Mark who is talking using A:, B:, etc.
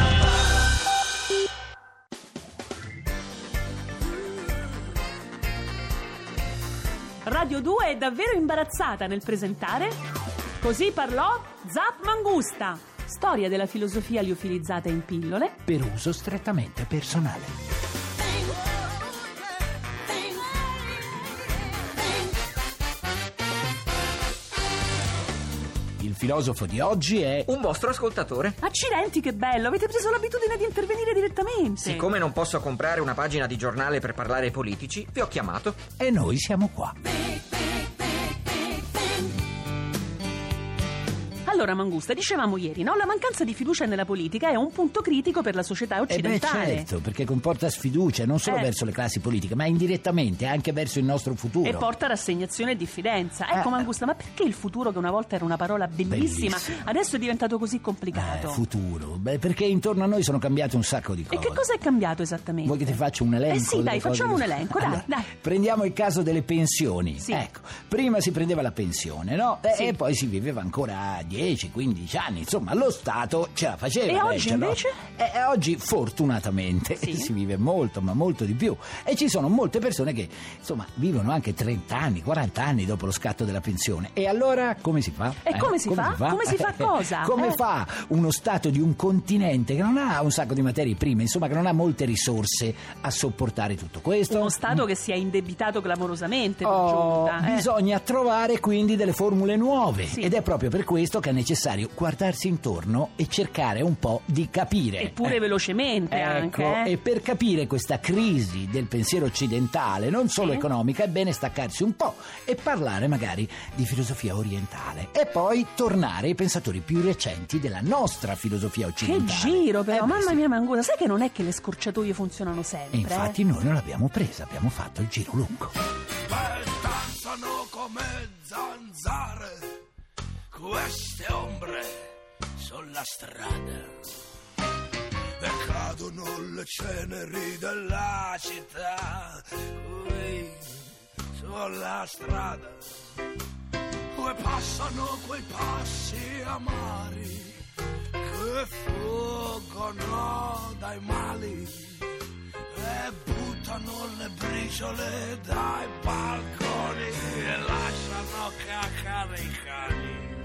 A: Radio 2 è davvero imbarazzata nel presentare Così parlò Zap Mangusta, storia della filosofia liofilizzata in pillole
B: per uso strettamente personale. Il filosofo di oggi è...
C: Un vostro ascoltatore.
A: Accidenti che bello, avete preso l'abitudine di intervenire direttamente
C: Siccome non posso comprare una pagina di giornale per parlare ai politici, vi ho chiamato.
B: e noi siamo qua.
A: Allora Mangusta, dicevamo ieri, no? La mancanza di fiducia nella politica è un punto critico per la società
B: E Eh beh,
A: occidentale
B: certo, perché comporta sfiducia non solo
A: Eh.
B: verso le classi politiche, ma indirettamente anche verso il nostro futuro.
A: E porta rassegnazione e diffidenza. Ecco,
B: Eh.
A: Mangusta, ma perché il futuro, che una volta era una parola bellissima,
B: Bellissima.
A: adesso è diventato così
B: Eh,
A: complicato?
B: futuro. Beh, perché intorno a noi sono cambiate un sacco di
A: e
B: cose.
A: che cosa è cambiato esattamente?
B: Vuoi che ti faccia un elenco?
A: Eh sì,
B: delle
A: dai,
B: cose
A: facciamo
B: che-
A: un elenco, dai,
B: Allora,
A: dai.
B: Prendiamo il caso delle pensioni.
A: Sì.
B: Ecco, prima si prendeva la pensione, no? E,
A: Sì.
B: e poi si viveva ancora 10-15 anni. Insomma, lo Stato ce la faceva.
A: E
B: dai,
A: oggi
B: ce l'ho.
A: invece?
B: E, e oggi, fortunatamente,
A: Sì.
B: si vive molto, ma molto di più. E ci sono molte persone che, insomma, vivono anche 30 anni, 40 anni dopo lo scatto della pensione. E allora come si fa?
A: E come si fa? Come si fa cosa?
B: Come
A: Eh.
B: fa uno Stato di un continente che non ha un sacco di materie prime, insomma, che non ha molte risorse a sopportare tutto questo?
A: Uno Stato che si è indebitato clamorosamente per
B: Oh,
A: giunta. eh.
B: bisogna trovare quindi delle formule nuove
A: Sì.
B: ed è proprio per questo che è necessario guardarsi intorno e cercare un po' di capire.
A: Eppure
B: Eh.
A: velocemente
B: Ecco,
A: anche. eh.
B: e per capire questa crisi del pensiero occidentale, non solo
A: Sì.
B: economica, è bene staccarsi un po' e parlare magari di filosofia orientale e poi tornare ai pensatori più recenti della nostra filosofia
A: Che
B: occidentale.
A: giro però,
B: Eh, beh,
A: mamma
B: sì.
A: mia Mangusta, sai che non è che le scorciatoie funzionano
B: E
A: sempre? eh?
B: infatti noi non l'abbiamo presa, abbiamo fatto il giro lungo.
D: danzano come zanzare queste ombre sulla strada e cadono le ceneri della città qui sulla strada e passano quei passi amari che fuggono dai mali e buttano le briciole dai balconi e lasciano cacare i cani.
A: Eh.